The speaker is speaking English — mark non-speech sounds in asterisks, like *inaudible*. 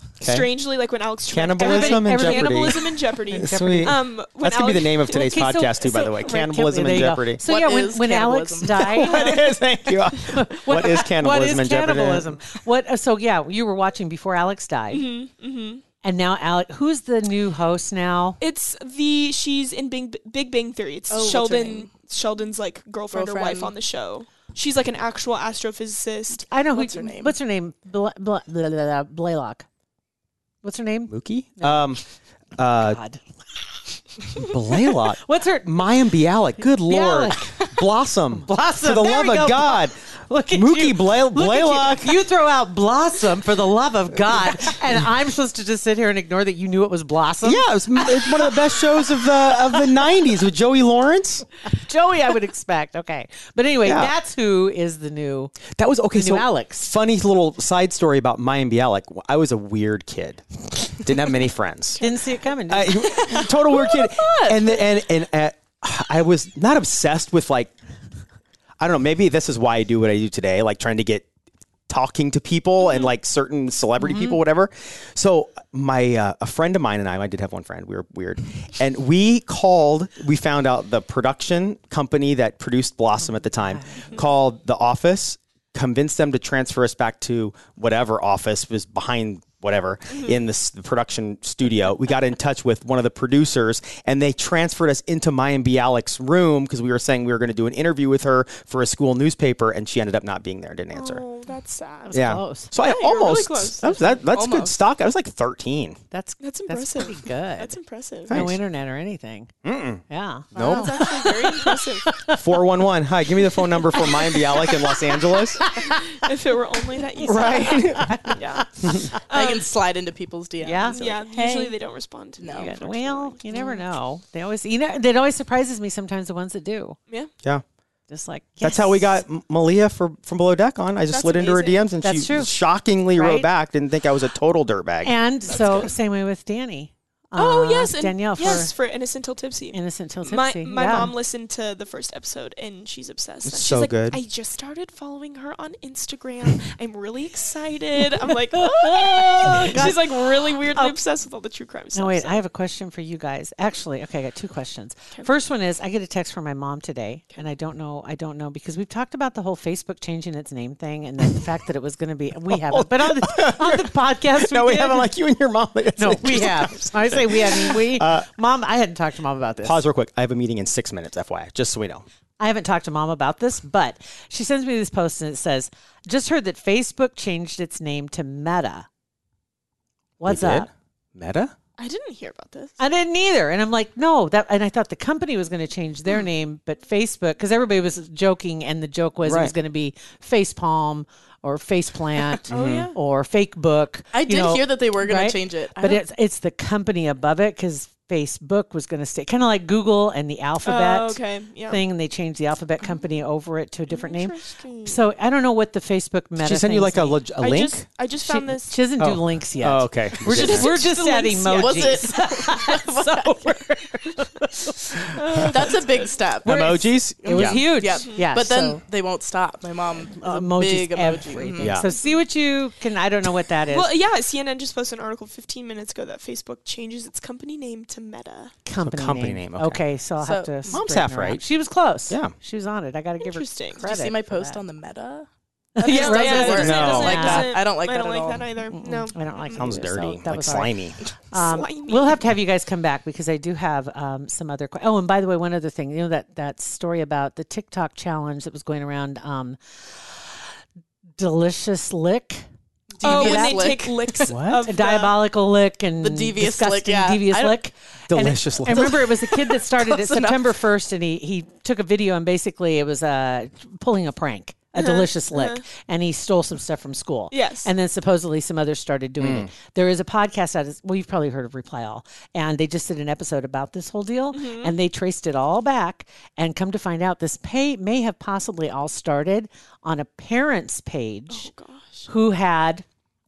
Okay. Strangely, like when Alex Trebek- Cannibalism everybody- and Jeopardy. cannibalism and Jeopardy. Sweet. Um, when That's gonna be Alex- the name of today's Okay, so- podcast too, by so- the way. right, Cannibalism there and you go. *laughs* Jeopardy. So What yeah, when, is when Alex *laughs* cannibalism? died, It is, Thank *laughs* you. what is cannibalism what is and cannibalism? Jeopardy? What? uh, So yeah, you were watching before Alex died, and now Alex. Who's the new host now? It's the she's in Big Big Bang Theory. It's Oh, what's her Sheldon name? Sheldon's like girlfriend, or Girlfriend. wife on the show. She's like an actual astrophysicist. I know What's who. her name? What's her name? Bla, bla, bla, bla, Blaylock. What's her name? Mookie? *laughs* Um, uh, God. Blaylock. What's her? Mayim Bialik. Good lord. *laughs* Blossom. Blossom. For the There love we of go. God. Look at *laughs* Mookie you. Bla- Look at you. Blaylock. You. throw out Blossom for the love of God, *laughs* and I'm supposed to just sit here and ignore that you knew it was Blossom. Yeah, it was, it's one of the best shows of the of the '90s with Joey Lawrence. Joey, I would expect. Okay, but anyway, Yeah. that's who is the new. That was okay. The so new Alex. Funny little side story about Mayim Bialik. I was a weird kid. Didn't have many friends. *laughs* Didn't see it coming. did I, you? total weird kid. And the, and and uh, I was not obsessed with like I don't know. Maybe this is why I do what I do today, like trying to get talking to people and like certain celebrity people, whatever. So my uh, a friend of mine and I, I did have one friend. We were weird, and we called. We found out the production company that produced Blossom at the time called The Office. Convinced them to transfer us back to whatever office was behind whatever in this the production studio. We got in touch with one of the producers, and they transferred us into Mayim Bialik's room because we were saying we were going to do an interview with her for a school newspaper, and she ended up not being there and didn't answer. Oh, that's sad. yeah, close. so I you were really almost close. that was, that, that's good Almost. stock. I was like thirteen. That's That's That's impressive. pretty good. That's *laughs* impressive. no internet or anything. Yeah. No, That's actually very *laughs* impressive. *laughs* four one one. Hi, give me the phone number for Mayim Bialik in Los Angeles. *laughs* if it were only that easy. Right. Yeah. I can slide into people's DMs. Yeah. Um, Yeah. Usually they don't respond to No. me. Yeah, unfortunately. uh, Well, you never know. They always, you know, it always surprises me sometimes the ones that do. Yeah. *laughs* yeah. Just like, That's how we got M- Malia for, from Below Deck on. I just That's slid into her amazing. DMs and That's she true. shockingly Right? wrote back, didn't think I was a total dirtbag. And so, same way with Danny. Oh Uh, yes, and Danielle Yes, for for innocent till tipsy. Innocent Till Tipsy. my my Yeah. mom listened to the first episode and she's obsessed. And she's so like, good. I just started following her on Instagram. *laughs* I'm really excited. *laughs* I'm like, oh. she's *gasps* like really weirdly obsessed with all the true crime stuff. Oh. No, wait, so- I have a question for you guys. Actually, okay, I got two questions. First one is I get a text from my mom today, and I don't know, I don't know, because we've talked about the whole Facebook changing its name thing and then the fact that it was going to be, we haven't, but on the, *laughs* on the *laughs* podcast, no, we did. haven't like you and your mom. *laughs* It's No, an we interesting have. conversation. I say we have. I mean, we, mom, I hadn't talked to mom about this. *laughs* Uh, Pause real quick. I have a meeting in six minutes, FYI, just so we know. I haven't talked to mom about this, but she sends me this post and it says, just heard that Facebook changed its name to Meta. What's They did? up? Meta? I didn't hear about this. I didn't either. And I'm like, no, that, and I thought the company was going to change Mm. their name, but Facebook, because everybody was joking, and the joke was it was Right. going to be Facepalm or Faceplant *laughs* yeah. or Fake Book. Oh, I you did know, hear that they were going right? to change it. I But don't- it's it's the company above it because Facebook was going to stay kind of like Google and the alphabet Oh, okay. Yeah. thing, and they changed the alphabet Mm. company over it to a different name. So I don't know what the Facebook meta. Did she send you like thing's a, name- leg- a I link? just I just She, found this. she doesn't do Oh. links yet. oh, okay. We're just we're *laughs* just do at links yet. emojis. was it? *laughs* That's a big step. emojis? It was Yeah. huge. Yeah. Yeah. But then so, they won't stop. My mom is uh, a emojis, big emoji. everything. Mhm. Yeah. So see what you can. I don't know what that is. Well, yeah, CNN just posted an article 15 minutes ago that Facebook changes its company name to Meta. company, company name, okay. so I'll So, have to. mom's straighten half her right. out. She was close. Yeah. She was on it. I got to give her Interesting. Did you credit. Did you see my for post that. on *laughs* the meta? yeah, doesn't yeah, work. doesn't- No. doesn't- Like that. doesn't- I don't like I that don't at like all. that either. No. I don't like Sounds it either, so dirty, that like was all right. slimy. Um, Slimy. we'll have to have you guys come back because I do have um, some other. que- oh, and by the way, one other thing. You know that that story about the TikTok challenge that was going around. Um, delicious lick, Oh, when Devious they lick. take *laughs* licks What? of a diabolical lick, and The devious lick, disgusting yeah. I devious don't- lick. Delicious And, lick. I remember it was a kid that started it Close enough. September first, and he he took a video and basically it was uh, pulling a prank. A delicious lick, and he stole some stuff from school. Yes. and then supposedly some others started doing it. There is a podcast out. Well, you've probably heard of Reply All, and they just did an episode about this whole deal, and they traced it all back, and come to find out, this pay may have possibly all started on a parent's page who had